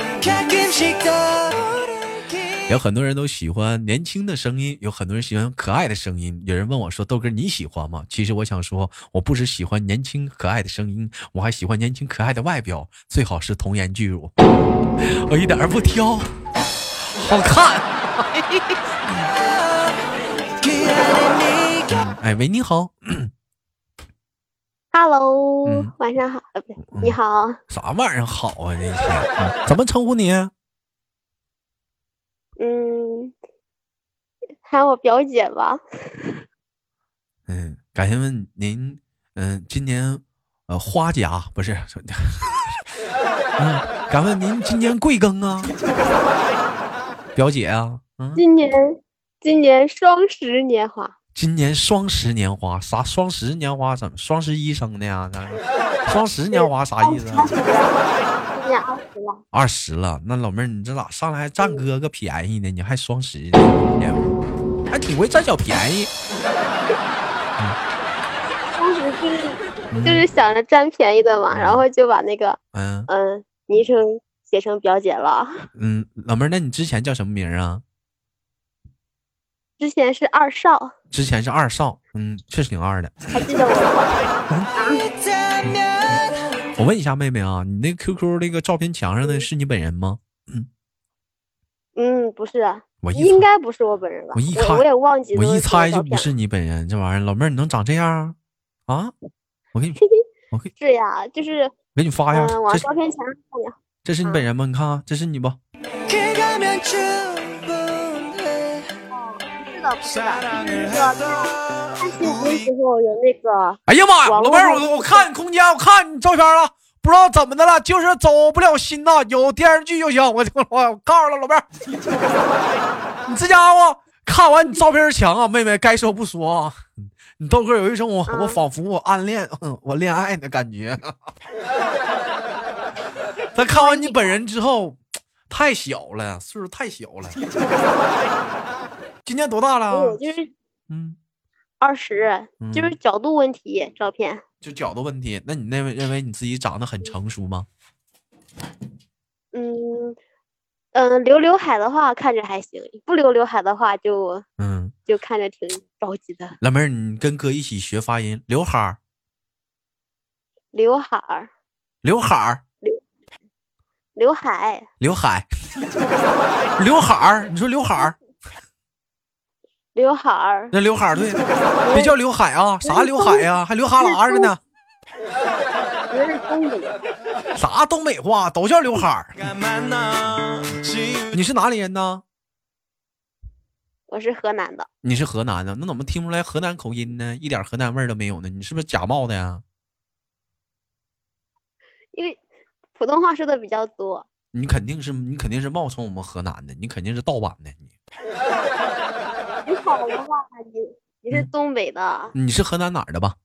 가끔씩 떠오르기 有很多人都喜欢年轻的声音，有很多人喜欢可爱的声音。有人问我说：“豆哥，你喜欢吗？”其实我想说，我不只喜欢年轻可爱的声音，我还喜欢年轻可爱的外表，最好是童颜巨乳。我一点儿不挑，好看。 그 안에 네가 哎，喂，你好， Hello，、嗯晚上好，呃，不对，你好，啥玩意儿好啊？这一天、嗯怎么称呼你？嗯，喊我表姐吧，嗯，感谢问您，嗯，今年呃花甲不是？嗯，敢问您今年贵庚啊？表姐啊，嗯。今年今年双十年华，今年双十年花啥？双十年花怎么？双十一生的呀？咱双十年花啥意思啊？今年二十了，二十了，那老妹儿，你这咋上来还占哥哥便宜呢？你还双十呢？你还挺会占小便宜。当时就是就是想着占便宜的嘛，然后就把那个嗯嗯昵称写成表姐了。嗯，老妹儿，那你之前叫什么名儿啊？之前是二少，之前是二少，嗯，确实挺二的。还记得我吗？ 있다면 我问一下妹妹啊，你那 QQ 那个照片墙上的是你本人吗？嗯，不是啊，我一应猜该不是我本人吧？我一看我我也忘记我都一是猜多就少不片是你本人，这玩意儿，老妹儿你能长这样啊？啊，我给你，我给是呀，就是给你发一下，嗯，往哎这照片墙上看呀，这是你本人吗？你看啊，这是你不？ 그거면 충분해 知道不是的。 사랑을 但 해도 是那时候有那个，哎呀妈呀，老网络妹儿，上我我看你空间，我看你照片了，不知道怎么的了，就是走不了心呐。有电视剧就行，我我我告诉了老妹儿， 你这家伙看完你照片强啊，妹妹该说不说啊。你豆哥有一种我、我嗯仿佛我暗恋我恋爱的感觉。 他看完你本人之后，太小了，岁数太小了。 今年多大了我？就是嗯，二十，就是哦嗯角度问题，照片就角度问题。那你认为认为你自己长得很成熟吗？嗯嗯、呃留刘海的话看着还行，不留刘海的话就嗯，就看着挺着急的。老妹儿，你跟哥一起学发音，刘海儿，刘海儿，刘海儿，刘海，刘海，刘海儿，你说刘海儿，刘海儿，那刘海儿对，别叫刘海啊，啥刘海呀、还刘哈喇子呢？不是东北的，啥东北话都叫刘海儿。 만나 지우지 你是哪里人呢？我是河南的，你是河南的，那怎么听不出来河南口音呢？一点河南味儿都没有呢？你是不是假冒的呀？因为普通话说的比较多。你肯定是你肯定是冒充我们河南的，你肯定是盗版的。你你好的话，你你是嗯东北的，你是河南哪儿的吧？